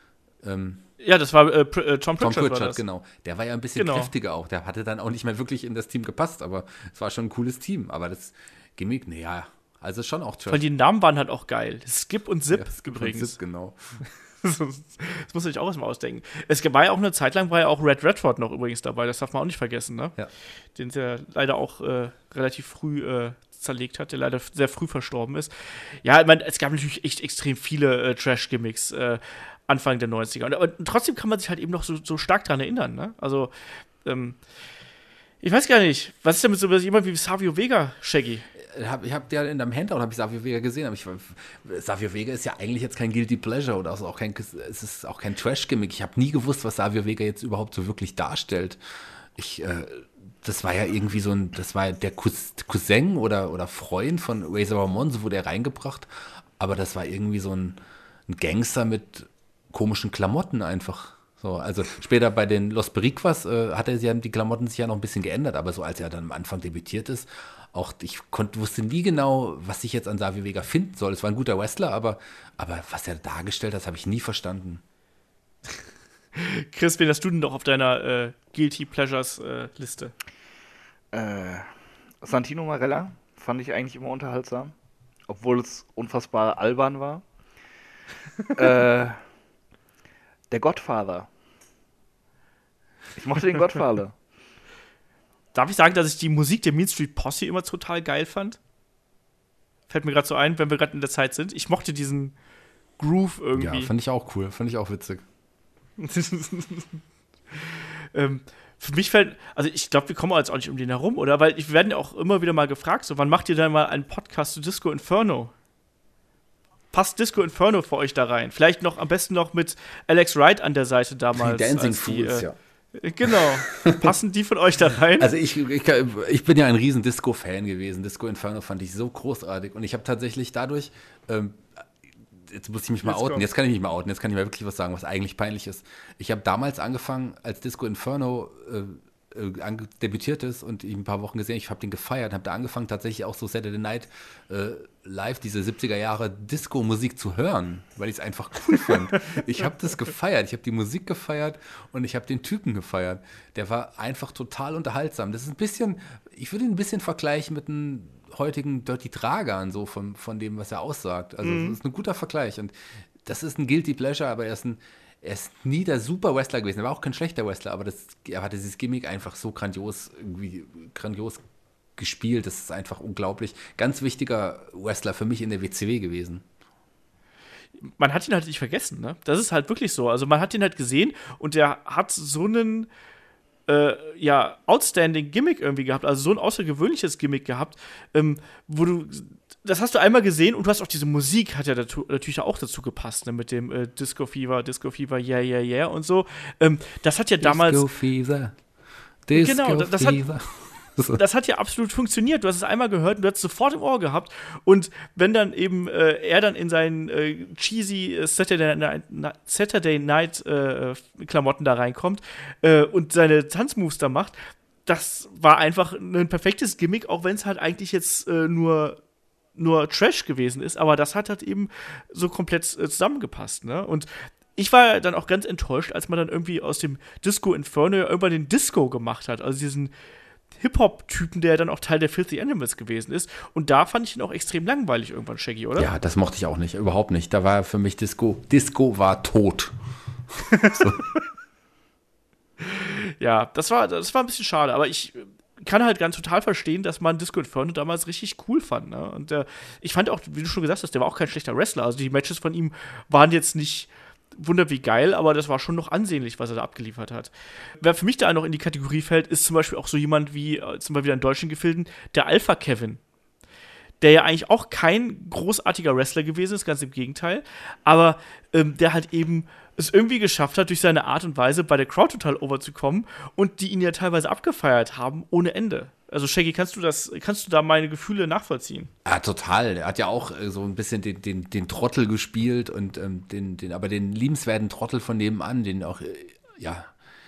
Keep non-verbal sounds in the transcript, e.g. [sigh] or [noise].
Ähm, Ja, das war äh, Pr- äh, Tom Tom Pritchard, war Pritchard, genau. Der war ja ein bisschen Genau. kräftiger auch. Der hatte dann auch nicht mehr wirklich in das Team gepasst, aber es war schon ein cooles Team. Aber das Gimmick, naja, also schon auch Weil die Namen waren halt auch geil. Skip und Zip Ja, [laughs] übrigens. Zip, genau. Das muss ich auch erstmal ausdenken. Es war ja auch eine Zeit lang, war ja auch Red Redford noch übrigens dabei, das darf man auch nicht vergessen, ne? Ja. Den der leider auch äh, relativ früh äh, zerlegt hat, der leider sehr früh verstorben ist. Ja, ich meine, es gab natürlich echt extrem viele äh, Trash-Gimmicks äh, Anfang der 90er. Und, aber trotzdem kann man sich halt eben noch so, so stark dran erinnern, ne? Also, ähm, ich weiß gar nicht, was ist denn mit so jemand wie Savio Vega, Shaggy? Hab, ich habe ja in deinem Handout habe ich Savio Vega gesehen, aber ich, Savio Vega ist ja eigentlich jetzt kein Guilty Pleasure oder auch kein, es ist auch kein Trash-Gimmick. Ich habe nie gewusst, was Savio Vega jetzt überhaupt so wirklich darstellt. Ich, äh, das war ja irgendwie so ein, das war der Cous Cousin oder, oder Freund von Razor Ramon, so wurde er reingebracht, aber das war irgendwie so ein, ein Gangster mit komischen Klamotten einfach. So, also später bei den Los Periquas äh, hat er ja die Klamotten sich ja noch ein bisschen geändert, aber so als er dann am Anfang debütiert ist, auch ich konnt, wusste nie genau, was ich jetzt an Savio Vega finden soll. Es war ein guter Wrestler, aber, aber was er dargestellt hat, habe ich nie verstanden. [laughs] Chris, wen hast du denn noch auf deiner äh, Guilty Pleasures äh, Liste? Äh, Santino Marella fand ich eigentlich immer unterhaltsam, obwohl es unfassbar albern war. [laughs] äh, der Godfather. Ich mochte den Godfather. Darf ich sagen, dass ich die Musik der Mean Street Posse immer total geil fand? Fällt mir gerade so ein, wenn wir gerade in der Zeit sind. Ich mochte diesen Groove Ja, irgendwie. fand ich auch cool, fand ich auch witzig. [laughs] ähm, für mich fällt, also ich glaube, wir kommen jetzt auch nicht um den herum, oder? Weil ich werden ja auch immer wieder mal gefragt, so wann macht ihr denn mal einen Podcast zu Disco Inferno? Passt Disco Inferno für euch da rein? Vielleicht noch am besten noch mit Alex Wright an der Seite damals. Dancing als die, Fools, äh, ja. Genau. Passen die von euch da rein? Also ich, ich, ich bin ja ein riesen Disco-Fan gewesen. Disco Inferno fand ich so großartig. Und ich habe tatsächlich dadurch, ähm, jetzt muss ich mich mal Jetzt outen, komm. jetzt kann ich mich mal outen, jetzt kann ich mal wirklich was sagen, was eigentlich peinlich ist. Ich habe damals angefangen, als Disco Inferno äh, äh, debütiert ist und ich ein paar Wochen gesehen, ich habe den gefeiert, habe da angefangen tatsächlich auch so Saturday Night äh, live diese 70er Jahre Disco-Musik zu hören, weil ich es einfach cool fand. Ich habe das gefeiert, ich habe die Musik gefeiert und ich habe den Typen gefeiert. Der war einfach total unterhaltsam. Das ist ein bisschen, ich würde ihn ein bisschen vergleichen mit einem heutigen Dirty Dragan, so von, von dem, was er aussagt. Also das ist ein guter Vergleich und das ist ein Guilty Pleasure, aber er ist ein er ist nie der super Wrestler gewesen. Er war auch kein schlechter Wrestler, aber das, er hatte dieses Gimmick einfach so grandios, irgendwie grandios gespielt. Das ist einfach unglaublich. Ganz wichtiger Wrestler für mich in der WCW gewesen. man hat ihn halt nicht vergessen, ne? Das ist halt wirklich so. Also man hat ihn halt gesehen und der hat so einen äh, ja, outstanding Gimmick irgendwie gehabt, also so ein außergewöhnliches Gimmick gehabt, ähm, wo du, das hast du einmal gesehen und du hast auch diese Musik, hat ja dazu, natürlich auch dazu gepasst, ne, mit dem äh, Disco Fever, Disco Fever, yeah, yeah, yeah und so. Ähm, das hat ja damals, Disco Fever. Disco Genau, das hat- Fever. [laughs] So. das hat ja absolut funktioniert. Du hast es einmal gehört und du hast es sofort im Ohr gehabt. Und wenn dann eben äh, er dann in seinen äh, cheesy äh, Saturday Night, Saturday Night äh, Klamotten da reinkommt äh, und seine Tanzmoves da macht, das war einfach ein perfektes Gimmick, auch wenn es halt eigentlich jetzt äh, nur nur Trash gewesen ist, aber das hat halt eben so komplett äh, zusammengepasst, ne? Und ich war dann auch ganz enttäuscht, als man dann irgendwie aus dem Disco Inferno ja irgendwann den Disco gemacht hat, also diesen Hip-Hop-Typen, der dann auch Teil der Filthy Animals gewesen ist. Und da fand ich ihn auch extrem langweilig irgendwann, Shaggy, oder? Ja, das mochte ich auch nicht, überhaupt nicht. Da war für mich Disco, Disco war tot. so. [laughs] Ja, das war, das war ein bisschen schade, aber ich kann halt ganz total verstehen, dass man Disco Inferno damals richtig cool fand. Ne? Und äh, ich fand auch, wie du schon gesagt hast, der war auch kein schlechter Wrestler. Also die Matches von ihm waren jetzt nicht wunder wie geil, aber das war schon noch ansehnlich, was er da abgeliefert hat. Wer für mich da noch in die Kategorie fällt, ist zum Beispiel auch so jemand wie, äh, zum Beispiel in deutschen Gefilden, der Alpha Kevin. Der ja eigentlich auch kein großartiger Wrestler gewesen ist, ganz im Gegenteil, aber ähm, der halt eben es irgendwie geschafft hat, durch seine Art und Weise bei der Crowd total overzukommen und die ihn ja teilweise abgefeiert haben ohne Ende. Also Shaggy, kannst du das, kannst du da meine Gefühle nachvollziehen? Ja, total. Er hat ja auch äh, so ein bisschen den, den, den Trottel gespielt und ähm, den, den, aber den liebenswerten Trottel von nebenan, den auch, äh, ja,